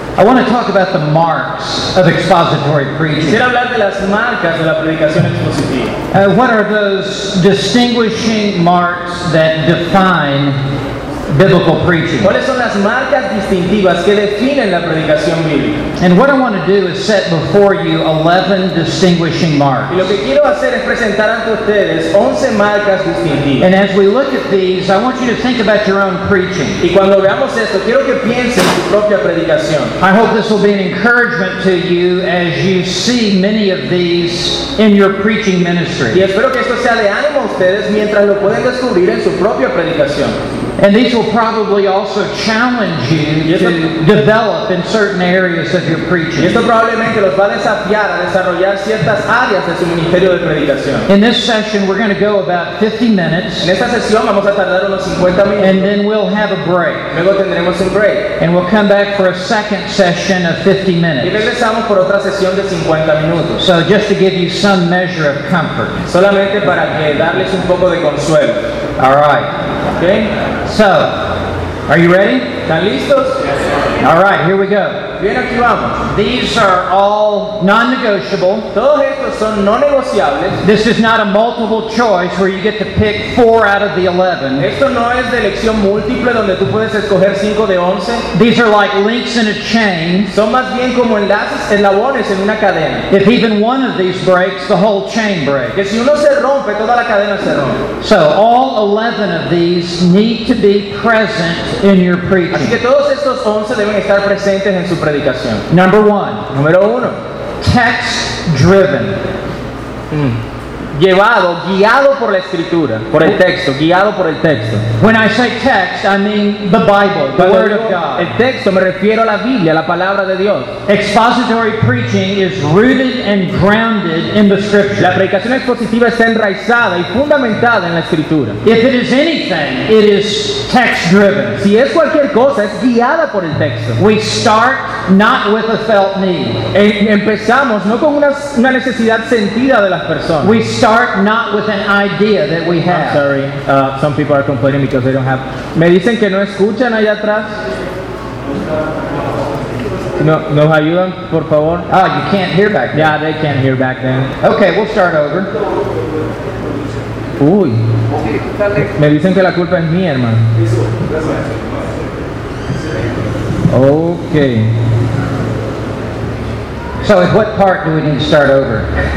I want to talk about the marks of expository preaching. Quisiera hablar de las marcas de la predicación expositiva. Uh, what are those distinguishing marks that define biblical preaching? ¿Cuáles son las marcas distintivas que definen la predicación bíblica? And what I want to do is set before you 11 distinguishing Y marks. lo que quiero hacer es presentar ante ustedes 11 marcas distintivas. And as we look at these, I want you to think about your own preaching. Y cuando veamos esto, quiero que piensen en su propia predicación. I hope this will be an encouragement to you as you see many of these in your preaching Y ministry. espero que esto sea de ánimo a ustedes mientras lo pueden descubrir en su propia predicación. And these will probably also challenge you Yes, sir. to develop in certain areas of your Y preaching. esto probablemente los va a desafiar a desarrollar ciertas áreas de su ministerio de predicación. In this session, we're going to go about 50 minutes, En esta sesión vamos a tardar unos 50 and minutos. then we'll have a break. Luego tendremos un break. And we'll come back for a second session of 50 Y minutes. regresamos por otra sesión de 50 minutos. So just to give you some measure of comfort. Solamente para que darles un poco de consuelo. All right. ¿Ok? So, are you ready? ¿Están listos? All right, here we go. Bien, aquí vamos. These are all non-negotiable. Todos estos son no negociables. This is not a multiple choice where you get to pick four out of the 11. Esto no es de elección múltiple donde tú puedes escoger 5 de 11. These are like links in a chain. Son más bien como enlaces, eslabones en una cadena. If even one of these breaks, the whole chain breaks. Que si uno se rompe, toda la cadena se rompe. So all 11 of these need to be present in your Así que preaching. todos estos 11 deben estar presentes en su predicación. Number one, Número 1. text driven. Hmm. Llevado, guiado por la escritura, por el texto, guiado por el texto. When I say text, I mean the Bible, the Word of God. El texto me refiero a la Biblia, a la palabra de Dios. Expository preaching is rooted and grounded in the La Scripture. predicación expositiva está enraizada y fundamentada en la escritura. If it is anything, it is text driven. Si es cualquier cosa, es guiada por el texto. We start not with a felt need. Em- Empezamos no con una, una necesidad sentida de las personas. We start not with an idea that we I'm have. sorry, uh, some people are complaining because they don't have. Me dicen que no escuchan allá atrás. No, nos ayudan, por favor. Oh, you can't hear back there. Yeah, they can't hear back then. Okay, we'll start over. Uy. Me dicen que la culpa es mía, hermano. Okay. So, at what part do we need to start over?